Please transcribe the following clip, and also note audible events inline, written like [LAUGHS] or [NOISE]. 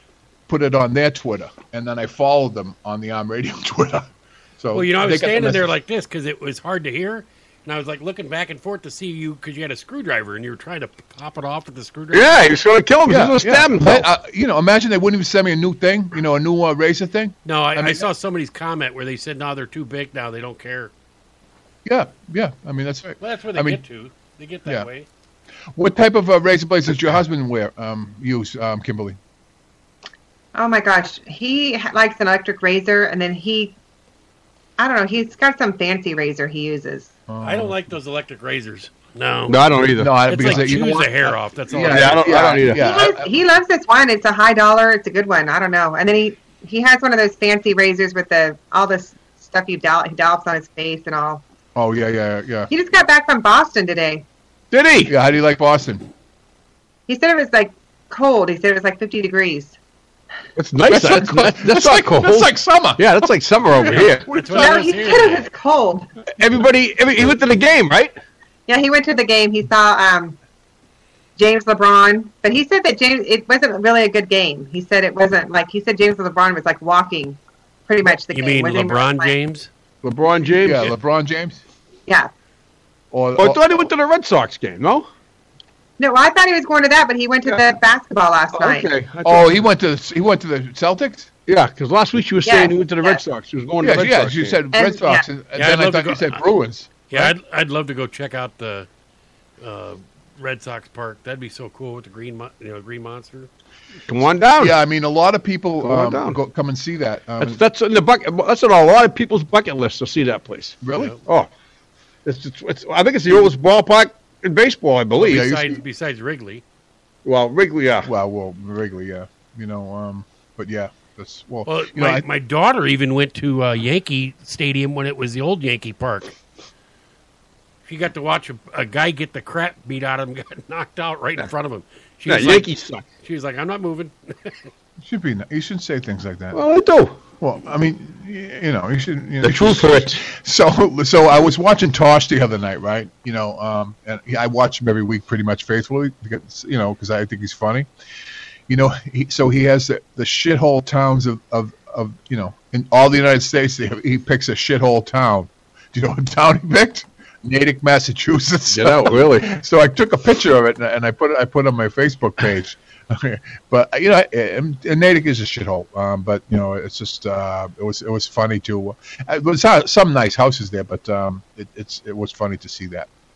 put it on their Twitter, and then I followed them on the Armed Radio [LAUGHS] Twitter. So well, you know, I was got the standing there like this because it was hard to hear, and I was like looking back and forth to see you because you had a screwdriver and you were trying to pop it off with the screwdriver. Yeah, he was going to kill him. yeah, he was going yeah. to stab himself. Uh, you know, imagine they wouldn't even send me a new thing, you know, a new uh, razor thing. No, I, I, mean- saw somebody's comment where they said, "No, they're too big now. They don't care." Yeah, yeah. I mean, that's right. Well, that's where they I mean- get to. They get that Yeah. way. What type of uh, razor blades does your husband wear? Um, use, um, Kimberly? Oh my gosh, he likes an electric razor, and then he, I don't know, he's got some fancy razor he uses. I don't like those electric razors. No, no, I don't either. No, I, it's because like you know chews the hair off. That's all. Yeah, I Yeah, I don't- I don't either. Yeah, he, has, he loves this one. It's a high dollar. It's a good one. I don't know. And then he he has one of those fancy razors with the all this stuff you doll- he dollops on his face and all. Oh yeah, yeah, yeah. He just got back from Boston today. Did he? Yeah, how do you like Boston? He said it was like cold. He said it was like 50 degrees. That's nice. That's, not cold. that's, that's like, cold. That's like summer. yeah, that's like summer over here. That's what No, I was he said hearing. it was cold. Everybody, every, he went to the game, right? Yeah, he went to the game. He saw um, James LeBron, but he said that James it wasn't really a good game. He said it wasn't like he said James LeBron was like walking pretty much the You game. You mean Wasn't even really LeBron playing. James? LeBron James. Yeah, LeBron James. Yeah. Or, Oh, I thought he went to the Red Sox game. No. No, I thought he was going to that, but he went to Yeah. the basketball last night. Okay. I thought- oh, he went to he went to the Celtics. yeah, because last week she was Yeah, saying he went to the yeah. Red Sox. She was going to Yeah, the Red yeah. Sox. You game. said Red And- Sox, yeah. and, and Yeah, then I'd I love to thought you said Bruins. Yeah, I'd, I'd love to go check out the uh, Red Sox park. That'd be so cool with the green, Mon- you know, green monster. come on down. Yeah, I mean, a lot of people Go um, down. go, come and see that. Um, That's, that's in the bucket. That's on a lot of people's bucket list to see that place. really? Yeah. Oh, it's, it's, it's I think it's the oldest ballpark in baseball, I believe. Yeah, you Besides, see- besides Wrigley. well, Wrigley, yeah. Well, well, Wrigley, yeah. You know, um, but yeah, that's well. Well, you know, my, I- my daughter even went to uh, Yankee Stadium when it was the old Yankee Park. She got to watch a, a guy get the crap beat out of him, [LAUGHS] got knocked out right in front of him. She Yeah, was like, suck. she was like, "I'm not moving." [LAUGHS] should be. You shouldn't say things like that. Well, they do. Well, I mean, you know, you should. You know, The truth hurts. So, so I was watching Tosh the other night, right? You know, um, and I watch him every week pretty much faithfully, because, you know, because I think he's funny. You know, he, so he has the, the shithole towns of, of, of, you know, in all the United States, they have, he picks a shithole town. Do you know what town he picked? Natick, Massachusetts. You know, really. [LAUGHS] So I took a picture of it and, and I put it, I put it on my Facebook page. But you know, and, and Natick is a shithole. Um, but you know, it's just uh, it was it was funny to. Uh, it was uh, some nice houses there, but um, it, it's it was funny to see that.